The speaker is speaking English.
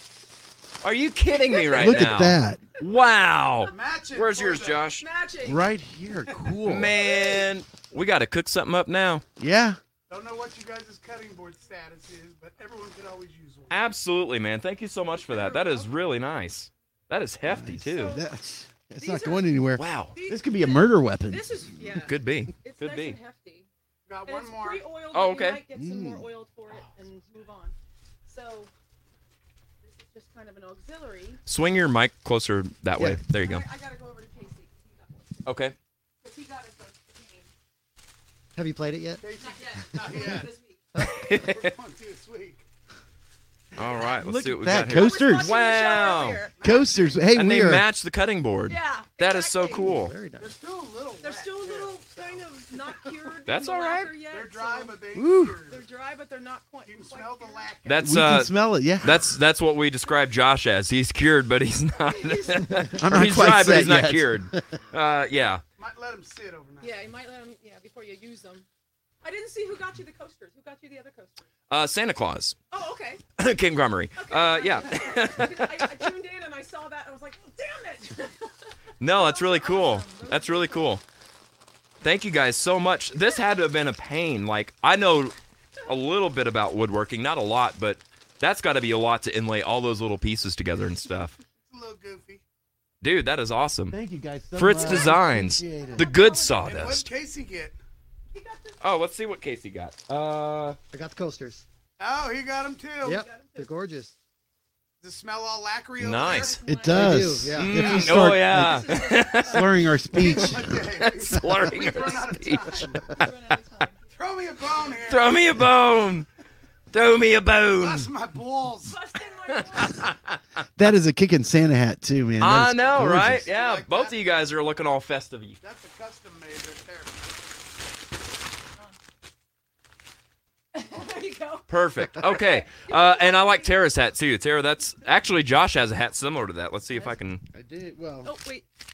Are you kidding me right Look now? at that. Wow. Match it Where's for yours, the- Josh? Matching. Right here. Cool. Man, we got to cook something up now. Yeah. Don't know what you guys' cutting board status is, but everyone could always use one. Absolutely, man. Thank you so much for that. That is really nice. That is hefty too. That- it's These not are- going anywhere. Wow. These- This could be a murder weapon. This is yeah. Could be. It's Could nice be. and hefty. Got And one it's more. pre-oiled. but Oh, okay. You might get some Mm. more oiled for it and move on. So. this is just kind of an auxiliary. Swing your mic closer that way. There you go. I, I gotta go over to Casey. He got one. Okay. 'Cause he got it for the game. Have you played it yet? Not yet. Not yet. This week. One, two, sweet. All right. Let's Look see at what we that, got here. Coast- Coasters. I was watching the show Wow. earlier. Coasters. Hey, And we they are. match the cutting board. Yeah. That is so exactly. cool. Very nice. They're still a little. They're wet, still a too, little so. kind of not cured. That's from the all right. lacquer Yet, They're dry, so but they. Woo. they're cured. dry, but they're not quite. You can quite smell the cured. lack. That's we uh can smell it. Yeah. that's that's what we describe Josh as. He's cured, but he's not. I'm not he's quite dry, but set he's not yet. cured. Uh, yeah. Might let them sit overnight. Yeah, you might let them. Yeah, before you use them. I didn't see who got you the coasters. Who got you the other coaster? Uh, Santa Claus, Oh, okay. King Grummery. okay. Uh, yeah. I, I tuned in and I saw that and I was like, oh, damn it! No, that's really cool. That's really cool. Thank you guys so much. This had to have been a pain. Like I know a little bit about woodworking, not a lot, but that's got to be a lot to inlay all those little pieces together and stuff. It's a little goofy. Dude, that is awesome. Thank you guys. So Fritz much. Designs, Appreciate it. the good And what did sawdust. Casey get? he got this. Oh, let's see what Casey got. Uh, I got the coasters. Oh, he got them too. Yep, they're gorgeous. Does it smell all lacquery over nice. It They does. do, yeah. Mm, If we start oh yeah. slurring our speech, there? Okay. Slurring We've her run out of speech. time. I ran out of time. Throw me a bone here. Throw me a bone. Throw me a bone. Bust my balls. Busting my balls. that is a kick in Santa hat too, man. That I is know, gorgeous. right? Yeah, Like both that? of you guys are looking all festive. That's a custom made right there. There you go. Perfect. Okay. Uh, and I like Tara's hat too. Tara, that's actually Josh has a hat similar to that. Let's see if I can. I did. Well, Oh wait,